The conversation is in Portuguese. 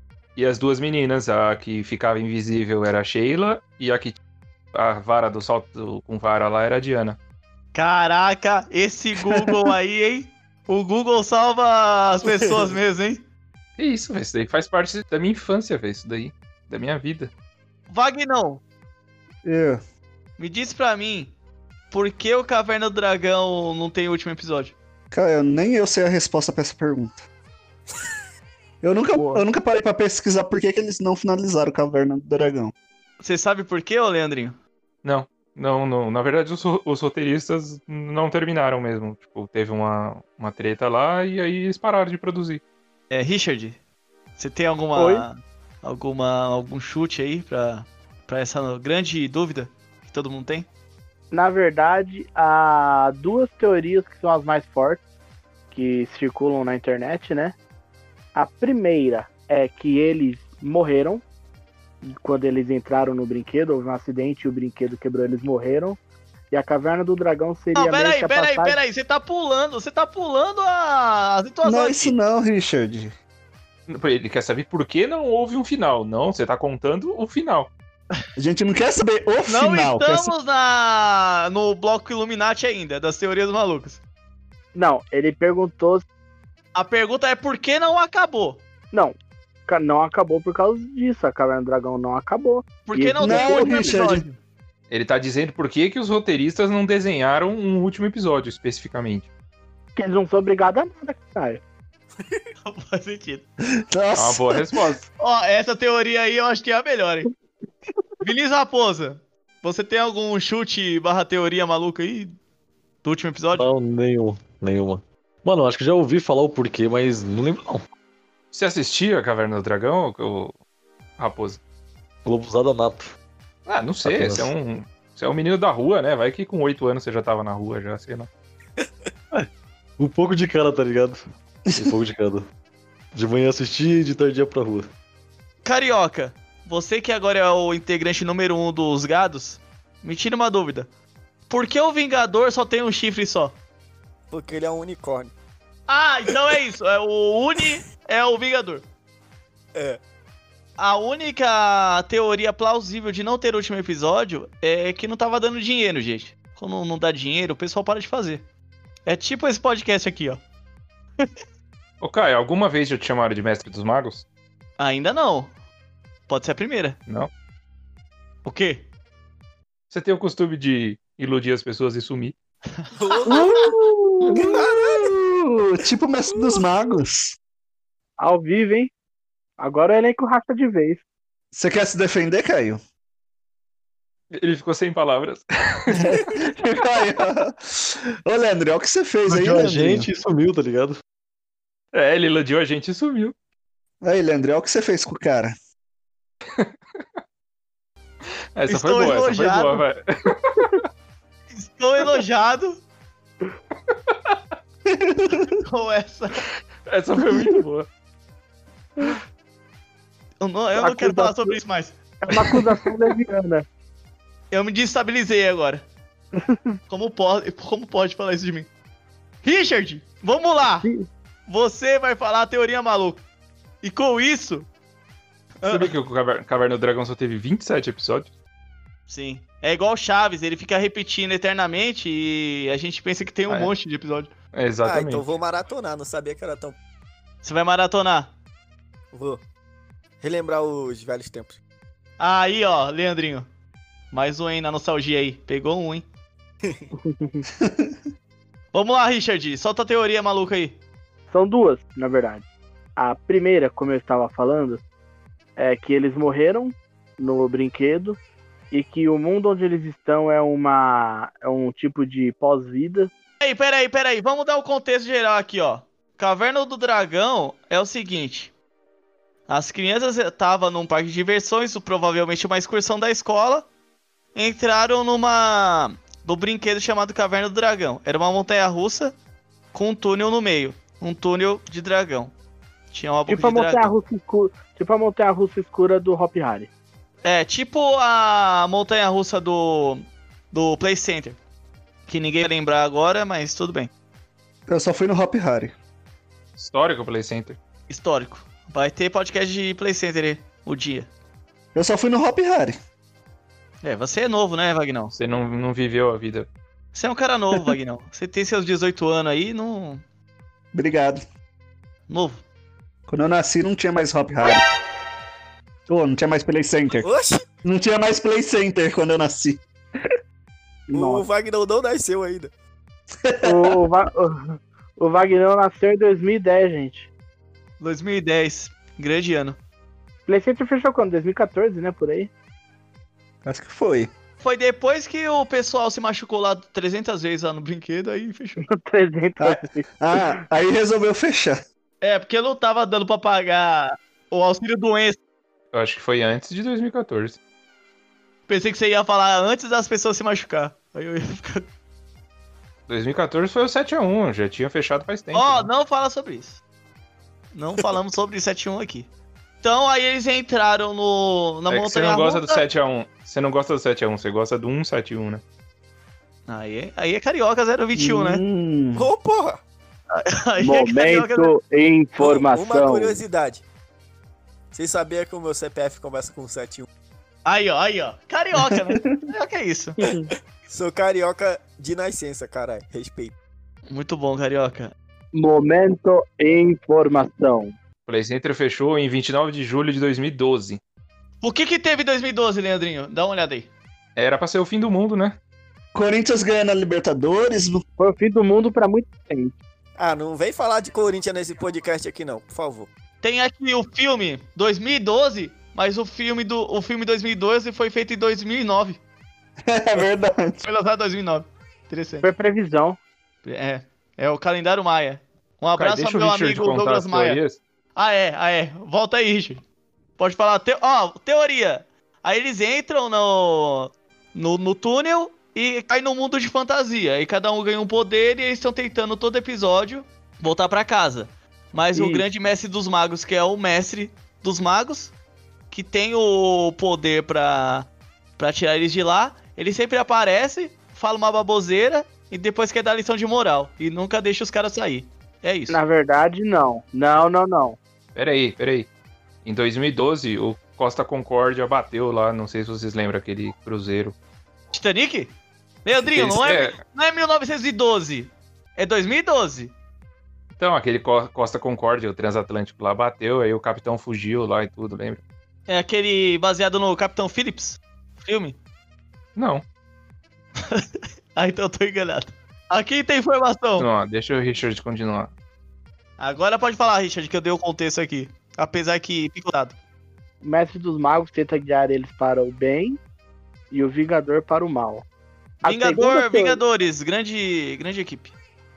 E as duas meninas, a que ficava invisível era a Sheila. E a que a vara do salto com vara lá era a Diana. Caraca, esse Google aí, hein? O Google salva as pessoas mesmo, hein? Que É isso, velho. Isso daí faz parte da minha infância, velho. Isso daí. Da minha vida. Vagnão, É. me diz pra mim por que o Caverna do Dragão não tem o último episódio? Cara, nem eu sei a resposta pra essa pergunta. Eu nunca, Boa. eu nunca parei pra pesquisar por que, que eles não finalizaram Caverna do Dragão. Você sabe por quê, ô Leandrinho? Não, não. Na verdade, os, ro- os roteiristas não terminaram mesmo. Tipo, teve uma, uma treta lá e aí eles pararam de produzir. É, Richard, você tem alguma. Oi? alguma. algum chute aí pra, pra essa grande dúvida que todo mundo tem? Na verdade, há duas teorias que são as mais fortes que circulam na internet, né? A primeira é que eles morreram e quando eles entraram no brinquedo, houve um acidente e o brinquedo quebrou, eles morreram. E a caverna do dragão seria Não, meio peraí, que a peraí, passagem- peraí, você tá pulando, você tá pulando a, a situação. não, aqui. isso não, Richard. Ele quer saber por que não houve um final. Não, você tá contando o final. A gente não é quer saber o Não final. quer sa- estamos na, no bloco Illuminati ainda, das teorias malucas. Não, ele perguntou A pergunta é por que não acabou? Ca- não acabou por causa disso. A Caverna do Dragão não acabou. Por que não, Não, tem outro Richard. episódio? Ele tá dizendo por que, que os roteiristas não desenharam um último episódio especificamente. Porque eles não são obrigados a nada, cara. Não faz sentido. É uma boa resposta. Ó, essa teoria aí eu acho que é a melhor, hein? Vinícius Raposa, você tem algum chute barra teoria maluca aí? Do último episódio? Não, nenhum. Nenhuma. Mano, acho que já ouvi falar o porquê, mas não lembro não. Você assistia a Caverna do Dragão ou Raposa? Globuzada nato. Ah, não sei. Apenas. Você é, um, você é um menino da rua, né? Vai que com oito anos você já tava na rua, já sei lá. Um pouco de cada, tá ligado? Um pouco de cada. De manhã assistir e de tarde ia pra rua. Carioca, você que agora é o integrante número um dos gados, me tira uma dúvida. Por que o Vingador só tem um chifre só? Porque ele é um unicórnio. Ah, então é isso. É, o Uni é o Vingador. É. A única teoria plausível de não ter o último episódio é que não tava dando dinheiro, gente. Quando não dá dinheiro, o pessoal para de fazer. É tipo esse podcast aqui, ó. Ô, Caio, alguma vez já te chamaram de Mestre dos Magos? Ainda não. Pode ser a primeira. Não. O quê? Você tem o costume de iludir as pessoas e sumir. Uh, tipo o mestre dos magos. Ao vivo, hein? Agora o elenco racha de vez. Você quer se defender, Caio? Ele ficou sem palavras. Caio. Ô, Leandro, olha o que você fez aí, é Iludiu a Leandro. gente e sumiu, tá ligado? É, ele iludiu a gente e sumiu. Aí, Leandro, olha o que você fez com o cara. Essa Estou foi boa, essa foi elogiado. boa, vai. Estou elogiado. Com essa. Essa foi muito boa. Eu não, eu não quero falar sobre isso mais. É uma acusação leviana. Eu me desestabilizei agora. Como pode, como pode falar isso de mim? Richard, vamos lá. Você vai falar a teoria maluca. E com isso. Sabia que o Caver- Caverna do Dragão só teve 27 episódios? Sim. É igual Chaves, ele fica repetindo eternamente e a gente pensa que tem um Ah, é. monte de episódio. É, Ah, exatamente. então vou maratonar, não sabia que era tão. Você vai maratonar. Vou relembrar os velhos tempos. Aí, ó, Leandrinho. Mais um, hein, na nostalgia aí. Pegou um, hein? Vamos lá, Richard. Solta a teoria maluca aí. São duas, na verdade. A primeira, como eu estava falando, é que eles morreram no brinquedo e que o mundo onde eles estão é uma é um tipo de pós-vida. Peraí, peraí, peraí. Vamos dar o contexto geral aqui, ó. Caverna do Dragão é o seguinte. As crianças estavam num parque de diversões, provavelmente uma excursão da escola. Entraram numa. no brinquedo chamado Caverna do Dragão. Era uma montanha russa com um túnel no meio. Um túnel de dragão. Tinha uma boca Tipo a de dragão. montanha russa escura, tipo a montanha russa escura do Hop Harry. É, tipo a montanha russa do. do Play Center. Que ninguém vai lembrar agora, mas tudo bem. Eu só fui no Hop Harry. Histórico Play Center. Histórico. Vai ter podcast de Play Center aí, o dia. Eu só fui no Hop Harry. É, você é novo, né, Vagnão? Você não, não viveu a vida. Você é um cara novo, Vagnão. Você tem seus 18 anos aí, não. Obrigado. Novo. Quando eu nasci, não tinha mais Hop Harry. Ô, não tinha mais Play Center. Oxi, Não tinha mais Play Center quando eu nasci. o Nossa. Wagner não nasceu ainda. o, o, Va- o, o Wagner nasceu em 2010, gente. 2010. Grande ano. PlayStation fechou quando? 2014, né, por aí? Tá. Acho que foi. Foi depois que o pessoal se machucou lá 300 vezes lá no brinquedo, aí fechou. 300. Ah, aí resolveu fechar. É, porque não tava dando pra pagar o auxílio doença. Eu acho que foi antes de 2014. Pensei que você ia falar antes das pessoas se machucar. Aí eu ia ficar 2014 foi o 7x1, já tinha fechado faz tempo. Ó, né? não fala sobre isso. Não falamos sobre 7-1 aqui. Então aí eles entraram no, na é que você montanha não gosta do russa. 7x1. Você não gosta do 7x1, você gosta do 171, né? Aí, é- aí é carioca 021, né? Hum. Ô, porra! Aí é carioca... Momento Uma informação. curiosidade. Vocês sabiam que o meu CPF começa com 71? Aí, ó, aí, ó. Carioca, né? Carioca é isso. Sou carioca de nascença, caralho. Respeito. Muito bom, carioca. Momento informação. Play Center fechou em 29 de julho de 2012. O que que teve em 2012, Leandrinho? Dá uma olhada aí. Era pra ser o fim do mundo, né? Corinthians ganhando a Libertadores. Foi o fim do mundo pra muito tempo. Ah, não vem falar de Corinthians nesse podcast aqui, não, por favor. Tem aqui o filme 2012, mas o filme do o filme 2012 foi feito em 2009. É verdade. Foi lançado em 2009. Interessante. Foi previsão. É, é o calendário Maia. Um abraço deixa pro o meu Richard amigo contar Douglas as Maia. teorias. Ah, é, ah, é. Volta aí, Richard. Pode falar. Te... Ó, teoria. Aí eles entram no... no. no túnel e caem no mundo de fantasia. Aí cada um ganha um poder e eles estão tentando todo episódio voltar pra casa. Mas o Isso. grande mestre dos magos, que é o mestre dos magos, que tem o poder pra, pra tirar eles de lá, ele sempre aparece, fala uma baboseira e depois quer dar lição de moral. E nunca deixa os caras sair. É isso. Na verdade, não. Não, não, não. Peraí, peraí. Em 2012, o Costa Concórdia bateu lá, não sei se vocês lembram, aquele cruzeiro. Titanic? Leandrinho, não é, Eles- é, não é 1912. É 2012. Então, aquele Co- Costa Concórdia, o transatlântico lá, bateu, aí o capitão fugiu lá e tudo, lembra? É aquele baseado no Capitão Phillips. Filme. Não, Ah, então eu tô enganado. Aqui tem informação. não, deixa o Richard continuar. Agora pode falar, Richard, que eu dei o contexto aqui. Apesar que picotado. O mestre dos magos tenta guiar eles para o bem e o vingador para o mal. A segunda Vingador, teoria- Vingadores, grande, grande equipe.